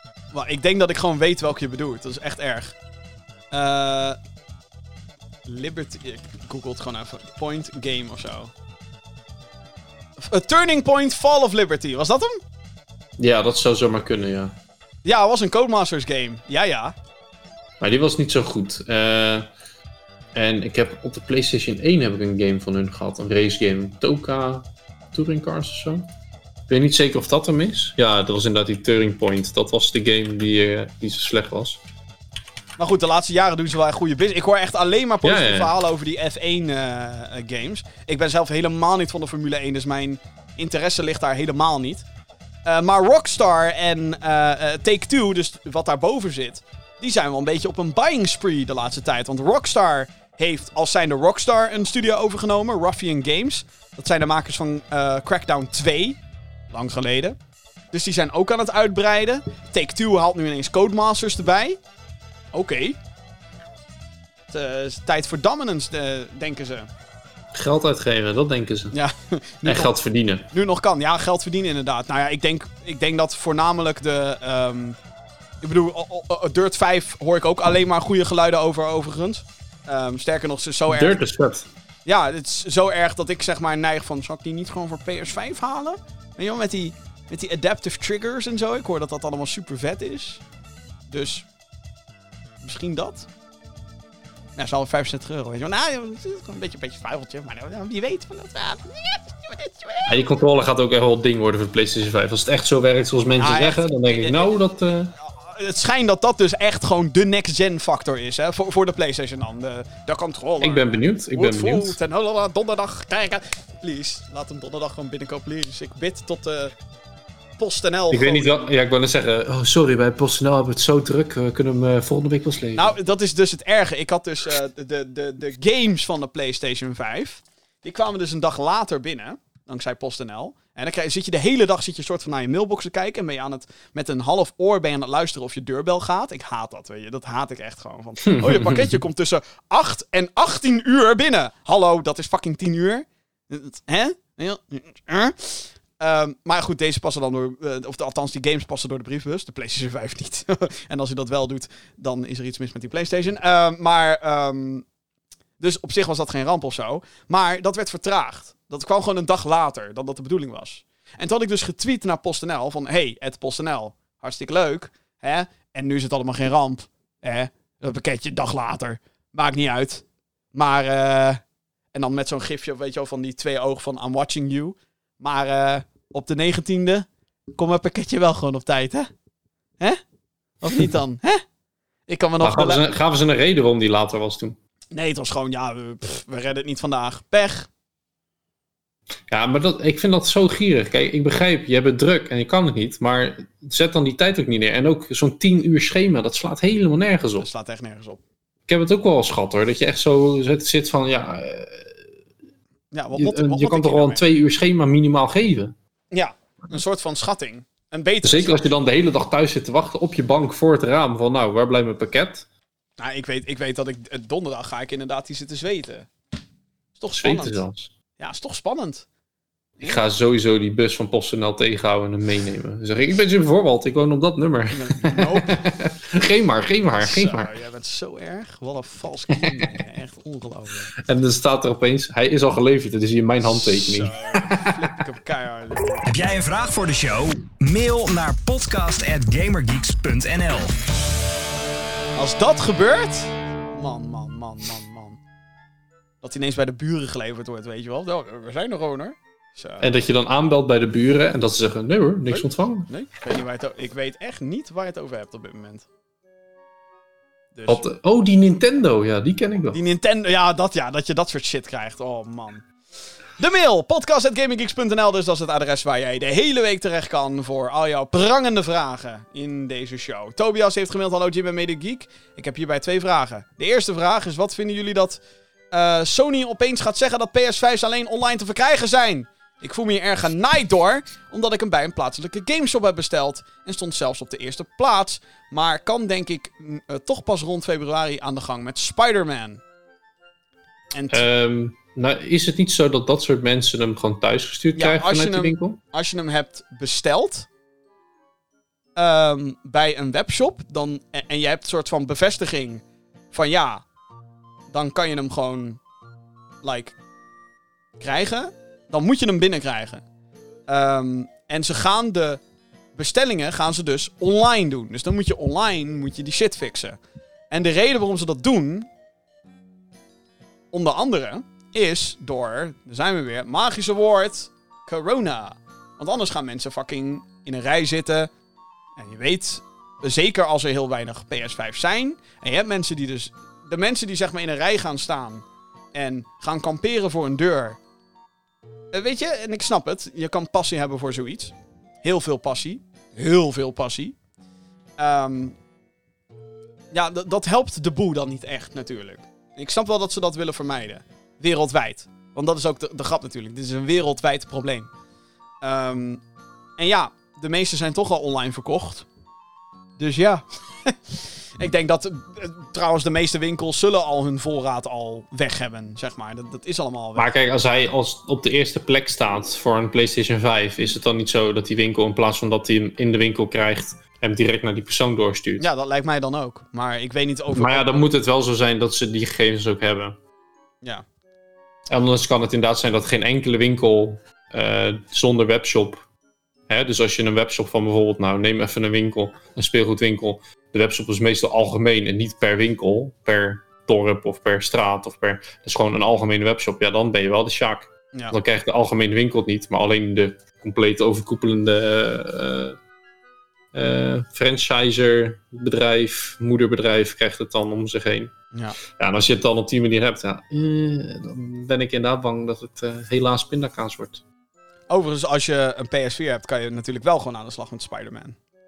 Maar ik denk dat ik gewoon weet welke je bedoelt. Dat is echt erg. Eh Liberty... Ik google het gewoon even. Point Game of zo. A Turning Point Fall of Liberty. Was dat hem? Ja, dat zou zomaar kunnen, ja. Ja, het was een Codemasters game. Ja, ja. Maar die was niet zo goed. Eh, en ik heb op de PlayStation 1 heb ik een game van hun gehad. Een race game. Toka Touring Cars of zo. Ik weet niet zeker of dat hem is. Ja, dat was inderdaad die Turing Point. Dat was de game die, eh, die zo slecht was. Maar goed, de laatste jaren doen ze wel echt goede business. Ik hoor echt alleen maar positieve Ja, ja, ja. verhalen over die F1-games. ik ben zelf helemaal niet van de Formule 1, dus mijn interesse ligt daar helemaal niet. Eh, maar Rockstar en eh, eh, Take-Two, dus wat daarboven zit, die zijn wel een beetje op een buying spree de laatste tijd. Want Rockstar heeft als zijnde Rockstar een studio overgenomen, Ruffian Games. Dat zijn de makers van eh, Crackdown 2, lang geleden. Dus die zijn ook aan het uitbreiden. Take-Two haalt nu ineens Codemasters erbij. Oké. Het eh, is tijd voor dominance, eh, denken ze. Geld uitgeven, dat denken ze. Ja, En nog, geld verdienen. nu nog kan. Ja, geld verdienen inderdaad. Nou ja, ik denk, ik denk dat voornamelijk de... ehm, ik bedoel, Dirt 5 hoor ik ook alleen maar goede geluiden over overigens. Ehm, sterker nog, ze is zo erg... Dirt is vet. Ja, het is zo erg dat ik zeg maar neig van... Zal ik die niet gewoon voor PS5 halen? Weet je wel, met die, met die adaptive triggers en zo. Ik hoor dat dat allemaal super vet is. Dus... Misschien dat? Ja, zal wel 65 euro, weet je wel. Nou, het is gewoon een beetje een beetje vuiltje. Maar nou, wie weet van dat... ah, Ja, die controle gaat ook echt wel ding worden voor de PlayStation 5. Als het echt zo werkt zoals mensen Ja, zeggen, dan denk ik, nou, dat... eh, Het schijnt dat dat dus echt gewoon de next-gen factor is, hè. Voor, voor de PlayStation dan. De, de controller. ik ben benieuwd. Ik ben benieuwd. En donderdag kijken. Please, laat hem donderdag gewoon binnenkomen, please. Ik bid tot de PostNL. Ik weet niet wel... Ja, ik wou net zeggen... Oh, sorry, bij PostNL hebben we het zo druk. We kunnen hem eh, volgende week wel slepen. Nou, dat is dus het erge. Ik had dus eh, de, de, de, de games van de PlayStation 5. Die kwamen dus een dag later binnen. Dankzij PostNL. En dan krijg, zit je de hele dag zit je soort van naar je mailbox te kijken. En ben je aan het, met een half oor ben je aan het luisteren of je deurbel gaat. Ik haat dat, weet je. Dat haat ik echt gewoon. Van, oh, je pakketje komt tussen 8 en 18 uur binnen. Hallo, dat is fucking 10 uur. Hè? Ehm, maar goed, deze passen dan door. eh, of de, althans, die games passen door de briefbus. De PlayStation 5 niet. en als je dat wel doet, dan is er iets mis met die PlayStation. Ehm, maar. ehm, dus op zich was dat geen ramp of zo. Maar dat werd vertraagd. Dat kwam gewoon een dag later dan dat de bedoeling was. En toen had ik dus getweet naar PostNL van... Hey, het PostNL, hartstikke leuk. Hè? En nu is het allemaal geen ramp. Hè? Dat pakketje dag later. Maakt niet uit. Maar... eh, en dan met zo'n gifje, weet je wel, van die twee ogen van I'm watching you. Maar eh, op de 19e komt mijn pakketje wel gewoon op tijd, hè? Hè? Of niet dan? Hè? Ik kan me nog... gaven, ze, gaven ze een reden waarom die later was toen? Nee, het was gewoon, ja, we, pff, we redden het niet vandaag. Pech. Ja, maar dat, ik vind dat zo gierig. Kijk, ik begrijp, je hebt het druk en je kan het niet. Maar zet dan die tijd ook niet neer. En ook zo'n 10 uur schema, dat slaat helemaal nergens op. Dat slaat echt nergens op. Ik heb het ook wel eens gehad hoor. Dat je echt zo zit, van, ja, eh, Ja, wat, je, wat, eh, wat je moet kan toch wel een 2 uur schema minimaal geven. Ja, een soort van schatting. Een betere Zeker als je dan de hele dag thuis zit te wachten op je bank voor het raam. Van nou, waar blijft mijn pakket? Nou, ik weet, ik weet dat ik eh, donderdag ga ik inderdaad die zitten zweten. Is toch Zweten spannend? zelfs. Ja, is toch spannend. Ik ga sowieso die bus van PostNL tegenhouden en hem meenemen. Dan zeg ik, ik ben Jim Voorwald, ik woon op dat nummer. Nope. Geen maar, geen maar, geen Zo, maar. jij bent zo erg. Wat een vals kind. Echt ongelooflijk. En dan staat er opeens, hij is al geleverd, het is hier mijn handtekening. Zo, flip ik hem keihard. Heb jij een vraag voor de show? Mail naar podcast@gamergeeks.nl. Als dat gebeurt... Man, man, man, man, man. Dat hij ineens bij de buren geleverd wordt, weet je wel. Nou, we zijn er gewoon, hoor. Zo. En dat je dan aanbelt bij de buren en dat ze zeggen, nee hoor, niks Nee. ontvangen. Nee, ik weet, niet waar het ik weet echt niet waar je het over hebt op dit moment. Dus. Wat, oh, die Nintendo, ja, die ken ik wel. Die Nintendo, ja dat, ja, dat je dat soort shit krijgt. Oh man. De mail, podcast.gaminggeeks.nl. Dus dat is het adres waar jij de hele week terecht kan voor al jouw prangende vragen in deze show. Tobias heeft gemaild, hallo Jim en Mede Geek. Ik heb hierbij twee vragen. De eerste vraag is, wat vinden jullie dat eh, Sony opeens gaat zeggen dat PS5's alleen online te verkrijgen zijn? Ik voel me hier erg genaaid door, omdat ik hem bij een plaatselijke gameshop heb besteld. En stond zelfs op de eerste plaats. Maar kan denk ik eh, toch pas rond februari aan de gang met Spider-Man. En Ehm, nou, is het niet zo dat dat soort mensen hem gewoon thuis gestuurd Ja, krijgen vanuit de hem- winkel? als je hem hebt besteld ehm, bij een webshop dan, en, en je hebt een soort van bevestiging van ja, dan kan je hem gewoon like, krijgen. Dan moet je hem binnenkrijgen. Ehm, en ze gaan de bestellingen gaan ze dus online doen. Dus dan moet je online moet je die shit fixen. En de reden waarom ze dat doen, onder andere, is door, daar zijn we weer, magische woord, corona. Want anders gaan mensen fucking in een rij zitten. En je weet, zeker als er heel weinig PS5 zijn. En je hebt mensen die dus, de mensen die zeg maar in een rij gaan staan en gaan kamperen voor een deur. Eh, weet je, en ik snap het, je kan passie hebben voor zoiets. Heel veel passie. Heel veel passie. Ehm, ja, dat helpt de boe dan niet echt natuurlijk. Ik snap wel dat ze dat willen vermijden. Wereldwijd. Want dat is ook de, de grap natuurlijk. Dit is een wereldwijd probleem. Ehm, en ja, de meeste zijn toch al online verkocht. Dus ja. Ik denk dat eh, trouwens de meeste winkels zullen al hun voorraad al weg hebben, zeg maar. Dat, dat is allemaal weg. Maar kijk, als hij als op de eerste plek staat voor een PlayStation 5, is het dan niet zo dat die winkel in plaats van dat hij hem in de winkel krijgt, hem direct naar die persoon doorstuurt? Ja, dat lijkt mij dan ook. Maar ik weet niet over... Maar ja, dan moet het wel zo zijn dat ze die gegevens ook hebben. Ja. En anders kan het inderdaad zijn dat geen enkele winkel eh, zonder webshop. Hè, dus als je een webshop van bijvoorbeeld, nou neem even een winkel, een speelgoedwinkel. De webshop is meestal algemeen en niet per winkel, per dorp of per straat of per. Dat is gewoon een algemene webshop. Ja, dan ben je wel de Sjaak. ja. Dan krijgt de algemene winkel het niet, maar alleen de complete overkoepelende eh, eh, franchiser, bedrijf, moederbedrijf krijgt het dan om zich heen. ja. Ja, en als je het dan op die manier hebt, ja, eh, dan ben ik inderdaad bang dat het eh, helaas pindakaas wordt. Overigens, als je een PS4 hebt, kan je natuurlijk wel gewoon aan de slag met Spider-Man.